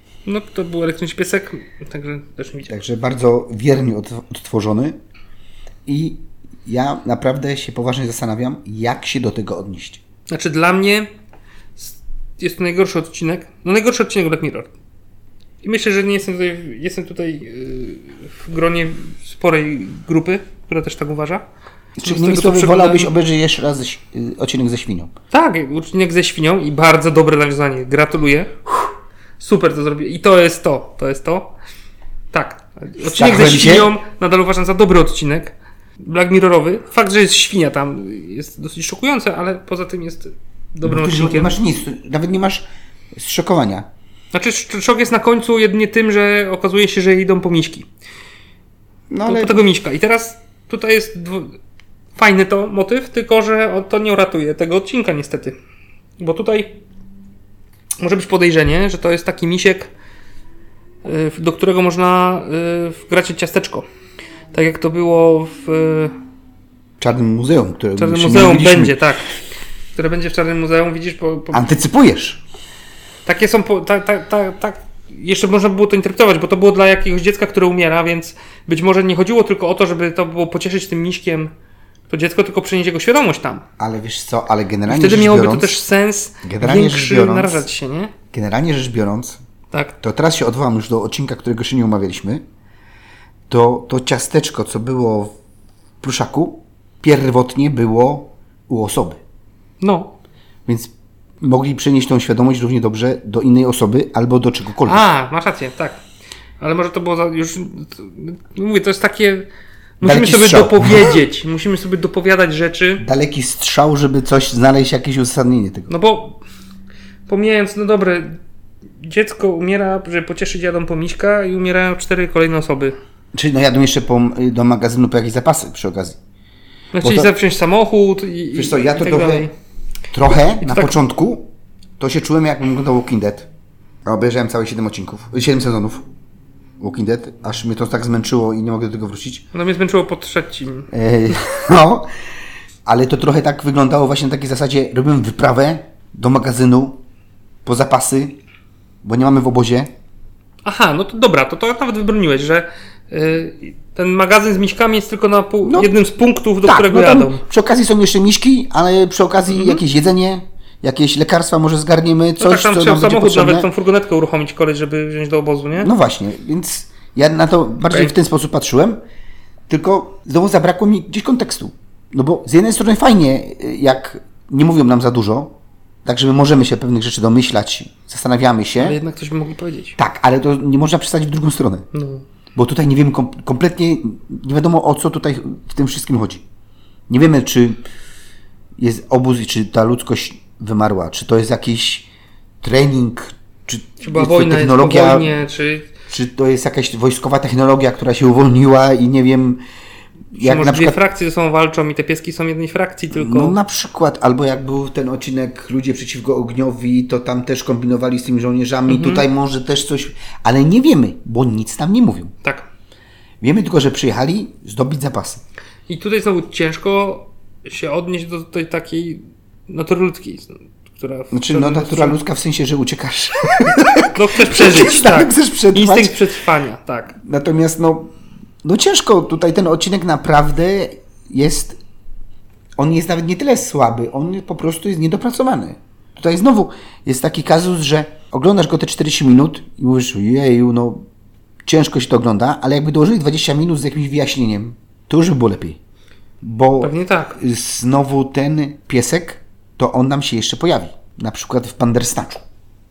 No, to był elektryczny piesek, także też nie widziałem. Także bardzo wiernie od- odtworzony. I ja naprawdę się poważnie zastanawiam, jak się do tego odnieść. Znaczy, dla mnie s- jest to najgorszy odcinek. No, najgorszy odcinek Black Mirror. I myślę, że nie jestem tutaj, jestem tutaj yy, w gronie sporej grupy, która też tak uważa. Z Czy tego, innymi co słowy, przeglądałem- wolałbyś obejrzeć jeszcze raz ze, ś- y, odcinek ze świnią? Tak, uczynek ze świnią i bardzo dobre nawiązanie. Gratuluję. Uff, Super to zrobię. I to jest to, to jest to. Tak. Odcinek Tak, ze będzie? świnią nadal uważam za dobry odcinek. Black Mirrorowy. Fakt, że jest świnia tam jest dosyć szokujące, ale poza tym jest dobrym Ty No, nie odcinkiem. masz nic, nawet nie masz zszokowania. Znaczy sz- szok jest na końcu jedynie tym, że okazuje się, że idą po miśki. No Po, ale po tego miśka. I teraz tutaj jest dwu... fajny to motyw, tylko że o- to nie uratuje tego odcinka niestety. Bo tutaj może być podejrzenie, że to jest taki misiek, y, w- do którego można y, wgrać ciasteczko. Tak jak to było w y, w Czarnym Muzeum, które Czarnym już Muzeum mówiliśmy, będzie, tak. Które będzie w Czarnym Muzeum, widzisz, po, po, Antycypujesz. takie są. Po, tak, tak, tak, tak. Jeszcze można było to interpretować, bo to było dla jakiegoś dziecka, które umiera, więc być może nie chodziło tylko o to, żeby to było pocieszyć tym miśkiem to dziecko, tylko przenieść jego świadomość tam. Ale wiesz co, ale generalnie Wtedy rzecz miałoby biorąc, to też sens generalnie rzecz większy biorąc- narażać się, nie? Generalnie rzecz biorąc, Tak. to teraz się odwołam już do odcinka, którego się nie umawialiśmy. To, to ciasteczko, co było w pluszaku, pierwotnie było u osoby. No. Więc mogli przenieść tą świadomość równie dobrze do innej osoby albo do czegokolwiek. A, masz rację, tak. Ale może to było za, już. to- Mówię, to jest takie. Musimy Daleki sobie strzał. dopowiedzieć. Musimy sobie dopowiadać rzeczy. Daleki strzał, żeby coś znaleźć, jakieś uzasadnienie tego. No bo pomijając, no dobre, dziecko umiera, że pocieszyć jadą po miśka i umierają cztery kolejne osoby. Czyli no jadą jeszcze po, do magazynu po jakieś zapasy przy okazji. No chcieli to- zawziąć samochód i, Wiesz co, i, ja i to tak trochę, dalej. trochę na tak- początku to się czułem jakbym oglądał Walking Dead. A obejrzałem całe 7 odcinków, 7 sezonów Walking Dead, aż mnie to tak zmęczyło i nie mogę do tego wrócić. No mnie zmęczyło po trzecim. Ej, no, ale to trochę tak wyglądało właśnie na takiej zasadzie, robiłem wyprawę do magazynu po zapasy, bo nie mamy w obozie. Aha, no to dobra, to, to nawet wybroniłeś, że y, ten magazyn z miśkami jest tylko na pół, No. jednym z punktów, do którego tam jadą. No Mhm. Przy okazji są jeszcze miśki, ale przy okazji jakieś jedzenie, jakieś lekarstwa może zgarniemy, No coś, tak, tam co chciał nam będzie samochód potrzebne. nawet tą furgonetkę uruchomić koleś, żeby wziąć do obozu, nie? No właśnie, więc ja na to bardziej Okej. w ten sposób patrzyłem, tylko znowu zabrakło mi gdzieś kontekstu. No bo z jednej strony fajnie, y, jak nie mówią nam za dużo, tak żeby możemy się pewnych rzeczy domyślać, zastanawiamy się. Ale jednak coś by mogli powiedzieć. Tak, ale to nie można przestać w drugą stronę, No. bo tutaj nie wiemy kom- kompletnie, nie wiadomo o co tutaj w tym wszystkim chodzi. Nie wiemy, czy jest obóz i czy ta ludzkość wymarła, czy to jest jakiś trening, czy Chyba jest to wojna jest po wojnie, czy czy to jest jakaś wojskowa technologia, która się uwolniła i nie wiem, jak może na dwie przykład. frakcje ze sobą walczą i te pieski są jednej frakcji tylko. No na przykład, albo jak był ten odcinek Ludzie przeciwko ogniowi, to tam też kombinowali z tymi żołnierzami, Mhm. tutaj może też coś, ale nie wiemy, bo nic nam nie mówią. Tak. Wiemy tylko, że przyjechali zdobyć zapasy. I tutaj znowu ciężko się odnieść do tej takiej natury ludzkiej, która... w- Znaczy, no natura ludzka w sensie, że uciekasz. No chcesz przeżyć, Chcesz, tak, tak. chcesz przetrwać. Instynkt przetrwania, tak. Natomiast no, no ciężko, tutaj ten odcinek naprawdę jest on jest nawet nie tyle słaby, on po prostu jest niedopracowany. Tutaj znowu jest taki kazus, że oglądasz go te 40 minut i mówisz, jeju, no ciężko się to ogląda, ale jakby dołożyli 20 minut z jakimś wyjaśnieniem, to już by było lepiej. Bo Pewnie tak. znowu ten piesek, to on nam się jeszcze pojawi. Na przykład w Pandersnaczu.